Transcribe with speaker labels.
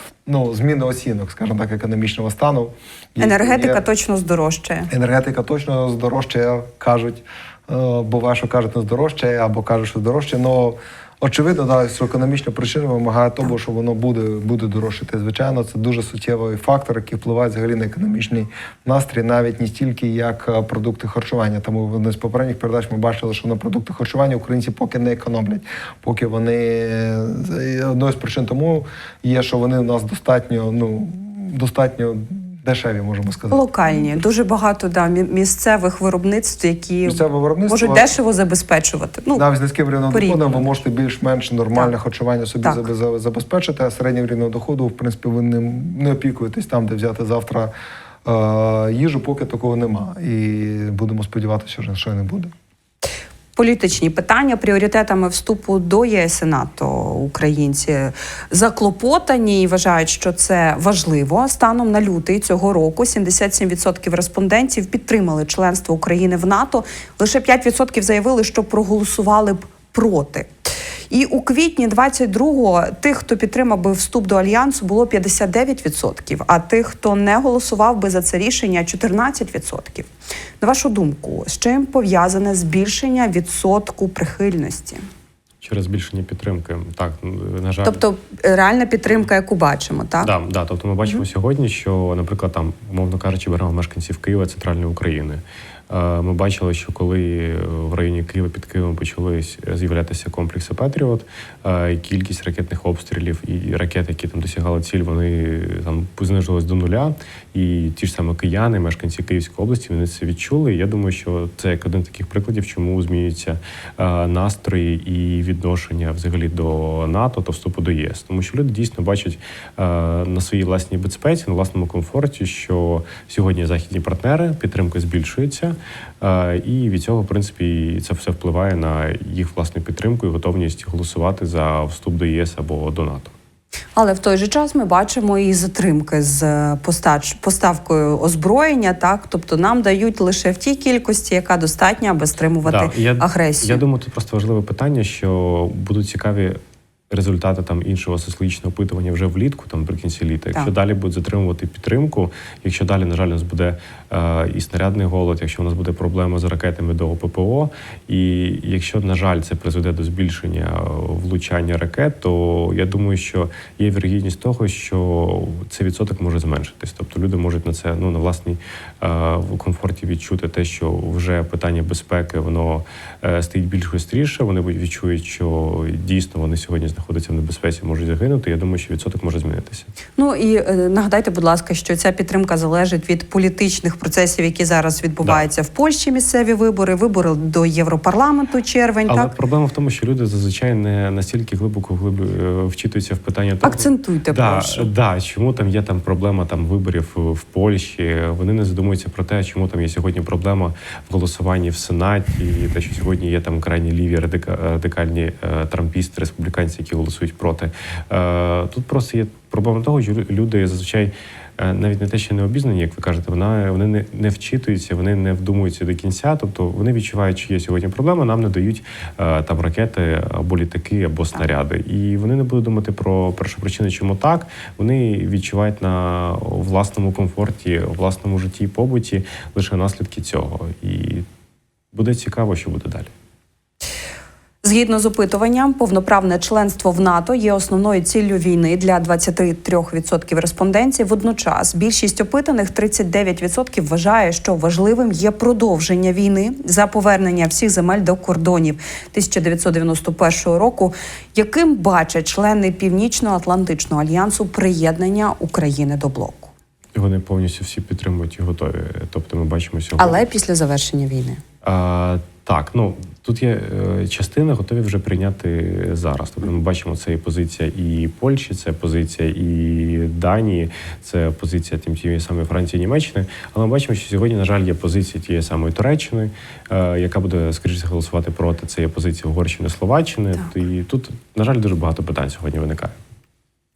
Speaker 1: Ну, зміни оцінок, скажімо так, економічного стану.
Speaker 2: Енергетика
Speaker 1: є-
Speaker 2: точно здорожчає.
Speaker 1: енергетика точно здорожчає, кажуть. Буває, що кажуть, не здорожчає, або кажуть, що здорожчає. Ну, очевидно, да, що економічна причина вимагає того, що воно буде, буде дорожчати. Звичайно, це дуже суттєвий фактор, який впливає взагалі на економічний настрій, навіть не стільки як е, продукти харчування. Тому в одній з попередніх передач ми бачили, що на продукти харчування українці поки не економлять, поки вони е, одною з причин тому є, що вони у нас достатньо, ну достатньо дешеві, можемо сказати.
Speaker 2: Локальні, дуже багато да, мі- місцевих виробництв, які
Speaker 1: Місцеве виробництво
Speaker 2: можуть дешево забезпечувати. Ну,
Speaker 1: навіть з низьким рівнем доходу
Speaker 2: порівняно.
Speaker 1: ви можете більш-менш нормальне
Speaker 2: Так.
Speaker 1: харчування собі
Speaker 2: Так.
Speaker 1: забезпечити, а середнім рівнем доходу, в принципі, ви не, не опікуєтесь там, де взяти завтра е, їжу, поки такого нема. І будемо сподіватися, що не буде.
Speaker 2: Політичні питання пріоритетами вступу до ЄС і НАТО українці заклопотані і вважають, що це важливо. Станом на лютий цього року 77% респондентів підтримали членство України в НАТО. Лише 5% заявили, що проголосували б проти. І у квітні 22-го тих, хто підтримав би вступ до альянсу, було 59%, а тих, хто не голосував би за це рішення, 14%. На вашу думку, з чим пов'язане збільшення відсотку прихильності?
Speaker 3: Через збільшення підтримки. Так, на жаль.
Speaker 2: Тобто е, реальна підтримка, яку бачимо, так?
Speaker 3: Да, да, тобто ми бачимо сьогодні, що, наприклад, там, умовно кажучи, беремо мешканців Києва, центральної України. Е, Ми бачили, що коли в районі Києва під Києвом почали з'являтися комплекси Патріот, е, кількість ракетних обстрілів і ракет, які там досягали ціль, вони там знижувались до нуля. І ті ж саме кияни, мешканці Київської області, вони це відчули. І я думаю, що це як один з таких прикладів, чому змінюються е, настрої і відношення взагалі до НАТО та вступу до ЄС. Тому що люди дійсно бачать е, на своїй власній безпеці, на власному комфорті, що сьогодні західні партнери підтримка збільшується, е, і від цього, в принципі, це все впливає на їх власну підтримку і готовність голосувати за вступ до ЄС або до НАТО.
Speaker 2: Але в той же час ми бачимо і затримки з е, постач, поставкою озброєння, так тобто нам дають лише в тій кількості, яка достатня, аби стримувати
Speaker 3: Да, я,
Speaker 2: агресію.
Speaker 3: Я думаю, тут просто важливе питання, що будуть цікаві результати там іншого соціологічного опитування вже влітку, там наприкінці літа. Якщо
Speaker 2: Так.
Speaker 3: далі будуть затримувати підтримку, якщо далі, на жаль, у нас буде е, і снарядний голод, якщо у нас буде проблема з ракетами до ППО, і якщо, на жаль, це призведе до збільшення е, влучання ракет, то я думаю, що є вірогідність того, що цей відсоток може зменшитись. Тобто люди можуть на це ну на власній е, комфорті відчути те, що вже питання безпеки воно е, стоїть більш гостріше. Вони відчують, що дійсно вони сьогодні знаходяться в небезпеці, можуть загинути. Я думаю, що відсоток може змінитися.
Speaker 2: Ну і е, нагадайте, будь ласка, що ця підтримка залежить від політичних процесів, які зараз відбуваються в Польщі. Місцеві вибори, вибори до Європарламенту, червень.
Speaker 3: Але
Speaker 2: так
Speaker 3: проблема в тому, що люди зазвичай не настільки глибоко глиб... е, вчитуються в питання того.
Speaker 2: акцентуйте,
Speaker 3: Да,
Speaker 2: прошу.
Speaker 3: да, чому там є там проблема там виборів в Польщі? Вони не задумуються про те, чому там є сьогодні проблема в голосуванні в Сенаті, і те, що сьогодні є там крайні ліві радика- радикальні е, трампісти, республіканці, які голосують проти. Е, тут просто є проблема того, що люди зазвичай. е, Навіть не те, що не обізнані, як ви кажете, вона вони не, не вчитуються, вони не вдумуються до кінця. Тобто вони відчувають, що є сьогодні проблема. Нам не дають е, там ракети або літаки, або снаряди. І вони не будуть думати про першу причину, чому так. Вони відчувають на власному комфорті, власному житті і побуті лише наслідки цього. І буде цікаво, що буде далі.
Speaker 2: Згідно з опитуванням, повноправне членство в НАТО є основною ціллю війни для 23% респондентів. Водночас більшість опитаних 39% вважає, що важливим є продовження війни за повернення всіх земель до кордонів 1991 року, яким бачать члени Північно-Атлантичного альянсу приєднання України до блоку,
Speaker 3: вони повністю всі підтримують і готові. Тобто, ми бачимо сьогодні.
Speaker 2: але після завершення війни.
Speaker 3: А, так, ну тут є е, частина готові вже прийняти зараз. Тобто ми бачимо, це і позиція і Польщі, це позиція і Данії, це позиція тим тієї самої Франції, Німеччини. Але ми бачимо, що сьогодні, на жаль, є позиція тієї самої Туреччини, е, яка буде скоріше голосувати проти. Це є позиція Угорщини, Словаччини. І тут, на жаль, дуже багато питань сьогодні виникає.